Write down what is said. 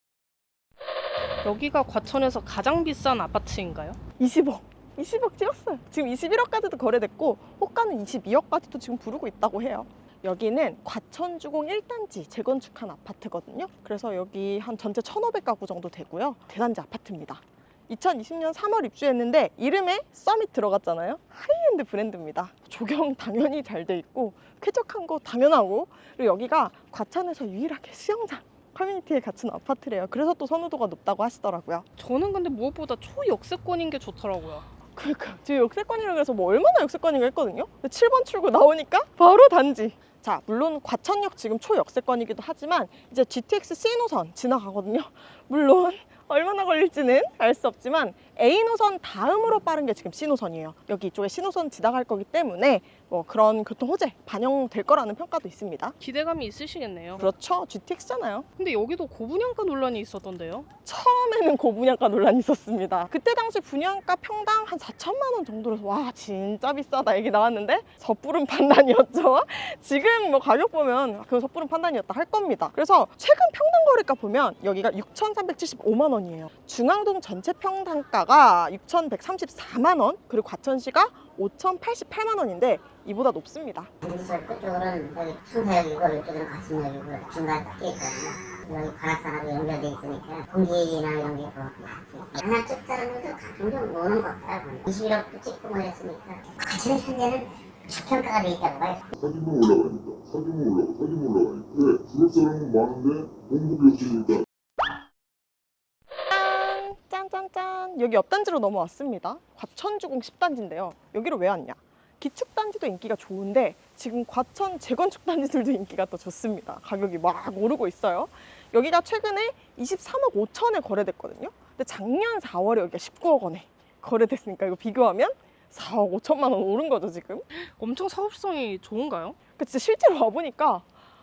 여기가 과천에서 가장 비싼 아파트인가요? 20억 20억 찍었어요 지금 21억까지도 거래됐고 호가는 22억까지도 지금 부르고 있다고 해요 여기는 과천주공 1단지 재건축한 아파트거든요 그래서 여기 한 전체 1,500가구 정도 되고요 대단지 아파트입니다 2020년 3월 입주했는데 이름에 서밋 들어갔잖아요. 하이엔드 브랜드입니다. 조경 당연히 잘 돼 있고 쾌적한 거 당연하고 그리고 여기가 과천에서 유일하게 수영장 커뮤니티에 갖춘 아파트래요. 그래서 또 선호도가 높다고 하시더라고요. 저는 근데 무엇보다 초역세권인 게 좋더라고요. 그러니까 지금 역세권이라고 해서 뭐 얼마나 역세권인가 했거든요. 근데 7번 출구 나오니까 바로 단지. 자, 물론 과천역 지금 초역세권이기도 하지만 이제 GTX C 노선 지나가거든요. 물론 얼마나 걸릴지는 알 수 없지만 A 노선 다음으로 빠른 게 지금 C 노선이에요. 여기 이쪽에 C 노선 지나갈 거기 때문에 뭐 그런 교통 호재 반영될 거라는 평가도 있습니다. 기대감이 있으시겠네요. 그렇죠. GTX잖아요. 근데 여기도 고분양가 논란이 있었던데요. 처음에는 고분양가 논란이 있었습니다. 그때 당시 분양가 평당 한 4천만 원 정도라서 와 진짜 비싸다 얘기 나왔는데 섣부른 판단이었죠. 지금 뭐 가격 보면 그 섣부른 판단이었다 할 겁니다. 그래서 최근 평당 거래가 보면 여기가 6,375만 원이에요. 중앙동 전체 평당가가 6,134만 원 그리고 과천시가 5,088만 원인데 이보다 높습니다. 반지절 끝쪽으로는 여기 청사역이고 이쪽은 가슴역이고 중간 딱 있거든요. 여기 관악산하고 연결돼 있으니까 공기나 이런 게더 낫지. 하나 쭉 자르면서 종종 오는 것 같아요. 21억도 찍고 뭐 이랬으니까. 가치는 현재는 저평가가 돼 있다고 봐요. 사진만 올라가니까. 사진만 올라가, 사진만 올라가니까. 왜? 들을 사람은 많은데 공급이 없으니까. 여기 옆단지로 넘어왔습니다. 과천주공 10단지인데요. 여기로 왜 왔냐? 기축단지도 인기가 좋은데 지금 과천 재건축 단지들도 인기가 또 좋습니다. 가격이 막 오르고 있어요. 여기가 최근에 23억 5천에 거래됐거든요. 근데 작년 4월에 여기가 19억 원에 거래됐으니까 이거 비교하면 4억 5천만 원 오른 거죠 지금. 엄청 사업성이 좋은가요? 그 진짜 실제로 와보니까